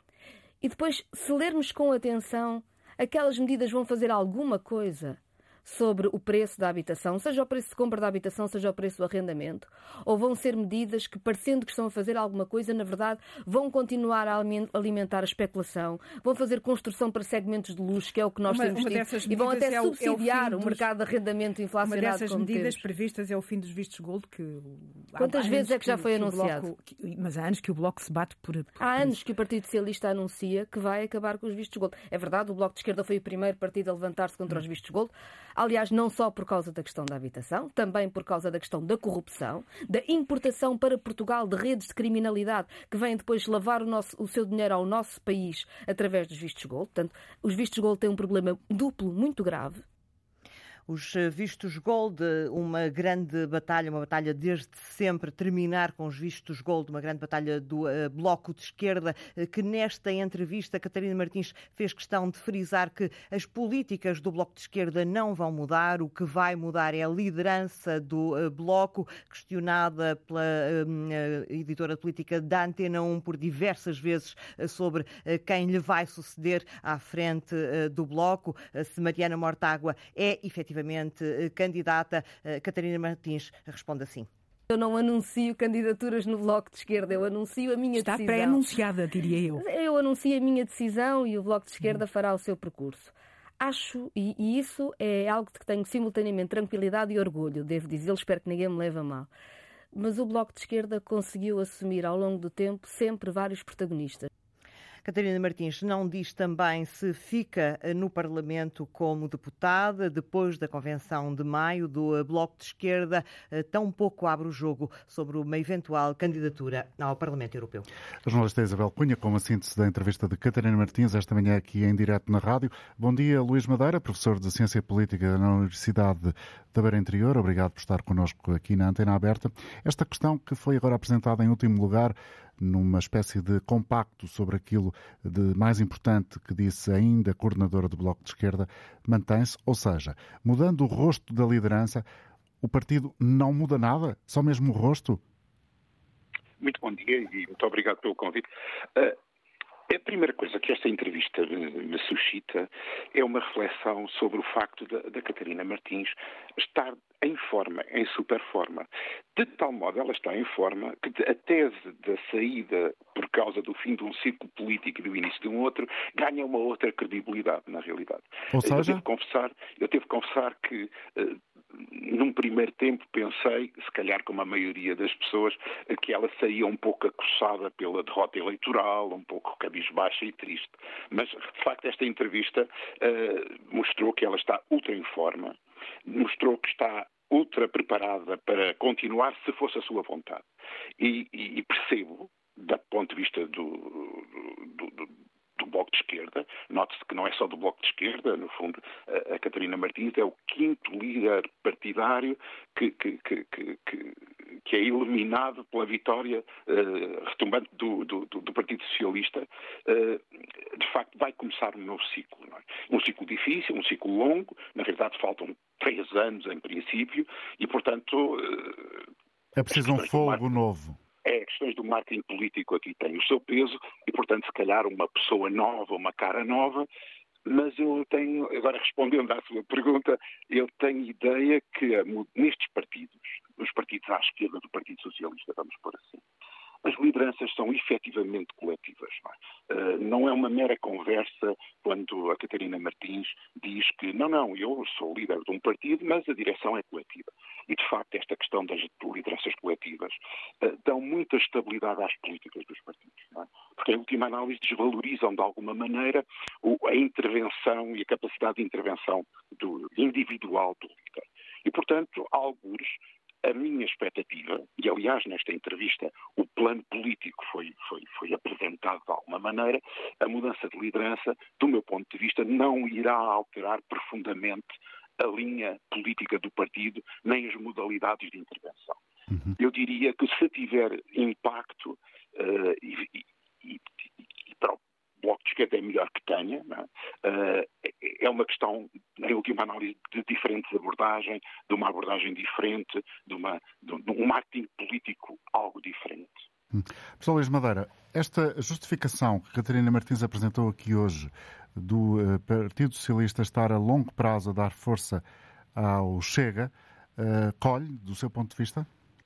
E depois, se lermos com atenção, aquelas medidas vão fazer alguma coisa sobre o preço da habitação, seja o preço de compra da habitação, seja o preço do arrendamento? Ou vão ser medidas que, parecendo que estão a fazer alguma coisa, na verdade, vão continuar a alimentar a especulação, vão fazer construção para segmentos de luxo, que é o que nós uma, temos tido, e vão até é o, subsidiar é o, o, mercado de arrendamento inflacionado. Uma dessas medidas temos. previstas é o fim dos vistos gold, que Quantas vezes é que já foi anunciado? Bloco, mas há anos que o Bloco se bate por. por há anos que o Partido Socialista anuncia que vai acabar com os vistos gold. É verdade, o Bloco de Esquerda foi o primeiro partido a levantar-se contra hum. os vistos gold. Aliás, não só por causa da questão da habitação, também por causa da questão da corrupção, da importação para Portugal de redes de criminalidade que vêm depois lavar o, nosso, o seu dinheiro ao nosso país através dos vistos gold. Portanto, os vistos gold têm um problema duplo muito grave os eh, vistos gold, uma grande batalha, uma batalha desde sempre, terminar com os vistos gold, uma grande batalha do uh, Bloco de Esquerda, uh, que nesta entrevista Catarina Martins fez questão de frisar que as políticas do Bloco de Esquerda não vão mudar, o que vai mudar é a liderança do uh, Bloco, questionada pela editora política da Antena 1 por diversas vezes sobre quem lhe vai suceder à frente do Bloco, se Mariana Mortágua é efetivamente efetivamente eh, candidata. Eh, Catarina Martins responde assim. Eu não anuncio candidaturas no Bloco de Esquerda, eu anuncio a minha Está decisão. Está pré-anunciada, diria eu. Eu anuncio a minha decisão e o Bloco de Esquerda hum. fará o seu percurso. Acho, e, e, isso é algo de que tenho simultaneamente tranquilidade e orgulho, devo dizer, espero que ninguém me leve a mal. Mas o Bloco de Esquerda conseguiu assumir ao longo do tempo sempre vários protagonistas. Catarina Martins não diz também se fica no Parlamento como deputada depois da convenção de maio do Bloco de Esquerda, tão pouco abre o jogo sobre uma eventual candidatura ao Parlamento Europeu. A jornalista Isabel Cunha, com a síntese da entrevista de Catarina Martins, esta manhã aqui em direto na rádio. Bom dia, Luís Madeira, professor de Ciência Política na Universidade da Beira Interior. Obrigado por estar connosco aqui na Antena Aberta. Esta questão que foi agora apresentada em último lugar numa espécie de compacto sobre aquilo de mais importante que disse ainda a coordenadora do Bloco de Esquerda, mantém-se, ou seja, mudando o rosto da liderança, o partido não muda nada, só mesmo o rosto? Muito bom dia e muito obrigado pelo convite. Uh, a primeira coisa que esta entrevista me suscita é uma reflexão sobre o facto da, Catarina Martins estar em forma, em super forma. De tal modo ela está em forma que a tese da saída por causa do fim de um ciclo político e do início de um outro ganha uma outra credibilidade, na realidade. Ou seja? Eu devo confessar, eu devo confessar que uh, num primeiro tempo pensei, se calhar como a maioria das pessoas, que ela saía um pouco acossada pela derrota eleitoral, um pouco cabisbaixa e triste. Mas, de facto, esta entrevista uh, mostrou que ela está ultra em forma, mostrou que está ultra preparada para continuar se fosse a sua vontade. E, e, e percebo, do ponto de vista do, do, do do Bloco de Esquerda. Note-se que não é só do Bloco de Esquerda, no fundo, a, Catarina Martins é o quinto líder partidário que, que, que, que é eliminado pela vitória uh, retumbante do, do, do, Partido Socialista. Uh, de facto, vai começar um novo ciclo. É? Um ciclo difícil, um ciclo longo. Na verdade, faltam três anos, em princípio, e, portanto. Uh, é preciso um fogo novo é questões do marketing político aqui têm o seu peso e, portanto, se calhar uma pessoa nova, uma cara nova, mas eu tenho, agora respondendo à sua pergunta, eu tenho ideia que nestes partidos, nos partidos à esquerda do Partido Socialista, vamos pôr assim, as lideranças são efetivamente coletivas. Não é? Uh, não é uma mera conversa quando a Catarina Martins diz que não, não, eu sou líder de um partido, mas a direção é coletiva. E, de facto, esta questão das lideranças coletivas uh, dão muita estabilidade às políticas dos partidos. É? Porque, em última análise, desvalorizam de alguma maneira a intervenção e a capacidade de intervenção do individual do líder. E, portanto, alguns a minha expectativa, e aliás nesta entrevista o plano político foi, foi, foi apresentado de alguma maneira, a mudança de liderança, do meu ponto de vista, não irá alterar profundamente a linha política do partido, nem as modalidades de intervenção. Uhum. Eu diria que se tiver impacto uh, e, e, Bloco de Esquerda é melhor que tenha, é? Uh, é uma questão, em última análise, de diferentes abordagens, de uma abordagem diferente, de, uma, de um marketing político algo diferente. Hum. Professor Luís Madeira, esta justificação que Catarina Martins apresentou aqui hoje do uh, Partido Socialista estar a longo prazo a dar força ao Chega, uh, colhe, do seu ponto de vista?